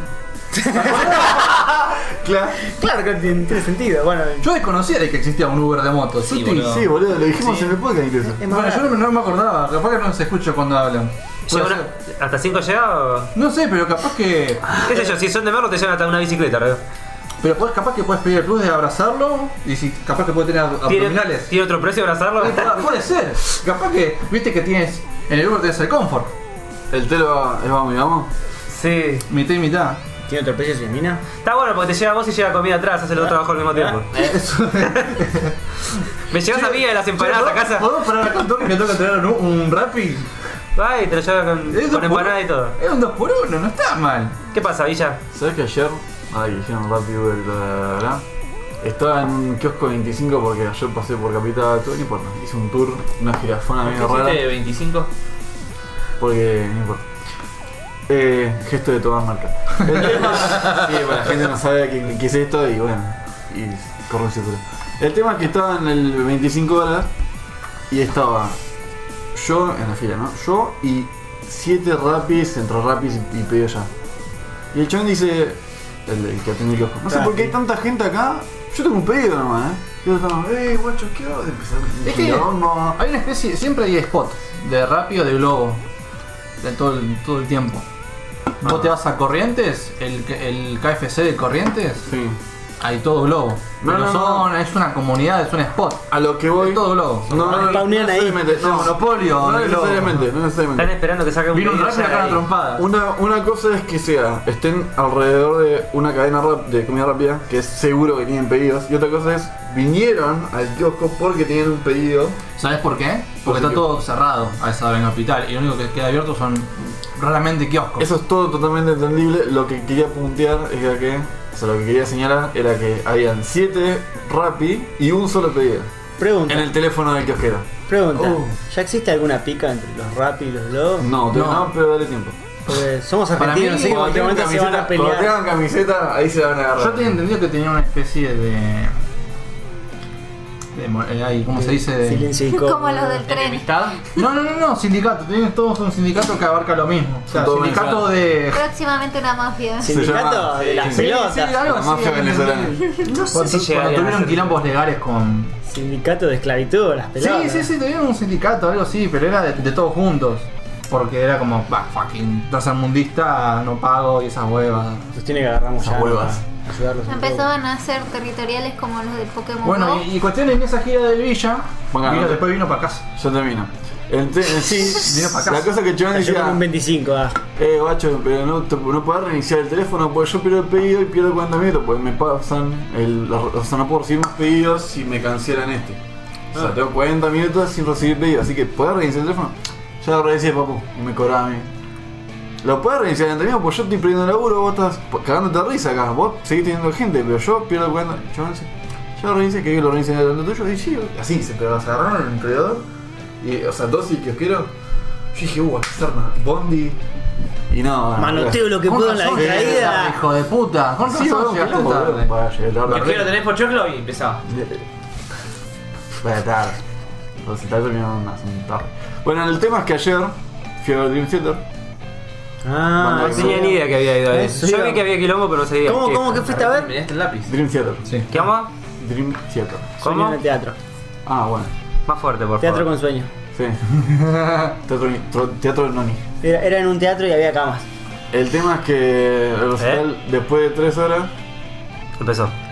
Claro. Claro que tiene, tiene sentido. Bueno, Yo desconocía de que existía un Uber de motos. Sí, Tuti. boludo. Sí, boludo, lo dijimos en el podcast incluso. es más Bueno, yo barato. no, me- no me acordaba, capaz que no se escucha cuando hablan. Puede Llegó una- ser. ¿Hasta 5 llegaba? o- No sé, pero capaz que. Ah, ¿Qué sé eh. yo? Si son de Merlo te llevan hasta una bicicleta, re. Pero podés, capaz que puedes pedir el plus de abrazarlo y si capaz que puede tener ab- ¿Tiene, abdominales. ¿Tiene otro precio abrazarlo? Ah, Puede ser. Capaz que, viste que tienes. En el Uber tenés el confort. El telo va- es vamos y vamos. Sí. Mitad y mitad. ¿Tiene otro precio sin mina? Está bueno porque te lleva vos y lleva comida atrás, haces los dos trabajos al mismo tiempo. Ah, eh, Me llevas a mí de las empanadas a casa. ¿Podemos parar a contar que me toca traer un, un Rappi? Va y te lo lleva Es con, dos con por- empanada y todo. Es un 2x1, no está mal. ¿Qué pasa, Villa? ¿Sabes que ayer? Ay, dijeron rápido el verdad. Estaba en un kiosco 25 porque ayer pasé por Capital, todo no importa. Hice un tour, una girafona bien rara. ¿Hiciste 25? Porque no importa. Eh, gesto de tomar marca. El tema- sí, bueno, la gente no sabe qué, qué es esto y bueno, y corre un círculo. El tema es que estaba en el 25 horas y estaba yo en la fila, ¿no? Yo y 7 rapis, entre rapis y, y pedido ya. Y el chabón dice, el, el que atiende el kiosco, no sé por qué hay tanta gente acá, yo tengo un pedido nomás, ¿eh? Y yo estaba, eh, guacho, ¿qué vas a empezar? Es que- quilombo". Hay una especie, siempre hay spot de Rappi o de Globo, de todo el, todo el tiempo. Vos te vas a Corrientes, el, el KFC de Corrientes, Sí. hay todo Globo. No, Pero no, son, es una comunidad, es un spot. A lo que Hay voy. todo Globo. No, no, no, Paunean ahí. necesariamente, Es monopolio, No no necesariamente, no Están necesariamente. esperando que saque un Vino un video Rappi ya acá a ahí. trompada. Una, una cosa es que sea, estén alrededor de una cadena rap- de comida rápida, que es seguro que tienen pedidos, y otra cosa es, vinieron al kiosco porque tienen un pedido. ¿Sabes por qué? Porque está todo cerrado a esa hora en Capital y lo único que queda abierto son raramente kioscos. Eso es todo totalmente entendible. Lo que quería puntear era que, o sea, lo que quería señalar era que habían 7 rapi y un solo pedido Pregunta. en el teléfono del kiosquero. Pregunta. Oh. ¿Ya existe alguna pica entre los rap y los lobos? No, te- No. no, pero dale tiempo. Porque somos Para mí, argentinos, así que en Cuando cualquier tengan momento se van camiseta, a cuando pelear. tengan camiseta, ahí se van a agarrar. Yo tenía entendido que tenía una especie de. de mo- eh, ahí, ¿Cómo se dice? De- Silencio y Como cómodo. los del tren. ¿Enemistad? No, no, no, no, sindicato. Tienen todos un sindicato que abarca lo mismo. O sea, Todo sindicato de. Próximamente una mafia. Sindicato llama- de las sí, pelotas. algo La mafia que venezolana. entendí. No sé Cuando si llegaría a tuvieron hacer. quilombos legales con. sindicato de esclavitud, las peladas. Sí, sí, sí, tenían un sindicato, algo así, pero era de, de todos juntos. Porque era como, bah, fucking, mundista, no pago y esas huevas. Los tiene que agarramos Esas ya. huevas. para Ayudarlos. un poco. Empezaban a ser territoriales como los de Pokémon Bueno, Go. y, y cuestión en esa gira de Villa, Bueno, vino- no te- después vino para casa. Yo termino. El te- en sí, Vino pa' la casa. cosa que yo Cayó con decía, un 25, ah. eh, guacho, pero no, te- no puedo reiniciar el teléfono, porque yo pierdo el pedido y pierdo 40 minutos, pues me pasan, el, la- o sea, no puedo recibir más pedidos si me cancelan este. O sea, tengo 40 minutos sin recibir pedidos, así que ¿puedes reiniciar el teléfono? Ya lo reinicié, papu, y me cobraba a mí. ¿Lo puedes reiniciar el teléfono? Pues yo estoy perdiendo laburo, vos estás cagándote de risa acá, vos seguís teniendo gente, pero yo pierdo 40 Yo no sé. Yo lo reinicié, que lo reinicié en el tuyo, y sí, así, se pero se agarraron el alrededor, y, o sea, dos y que os quiero. Yo dije, uh, aquí externa, Bondi. Y no, bueno, Manoteo lo que Con puedo en la razón llegaste tarde, distraída. Hijo de puta, con razón Sí, vamos, llegaste quilombo, tarde. boludo, para llegar Yo tarde. quiero tener pochoclo y empezaba. Eh, Vaya tarde. Los está terminando una una tarde. Bueno, el tema es que ayer fui a ver Dream Theater. Ah, Cuando No tenía ni idea que había ido ahí. Eso Yo iba. vi que había quilombo, pero no sabía. ¿Cómo, cómo que fuiste a ver? Miraste el este lápiz. Dream Theater. Sí. ¿Qué vamos? Dream Theater. Sueño ¿Cómo? en el teatro. Ah, bueno. Más fuerte, por Teatro favor. con sueño. Sí. teatro, tro- teatro de Noni. Era, era en un teatro y había camas. El tema es que el recital, después de tres horas. Empezó.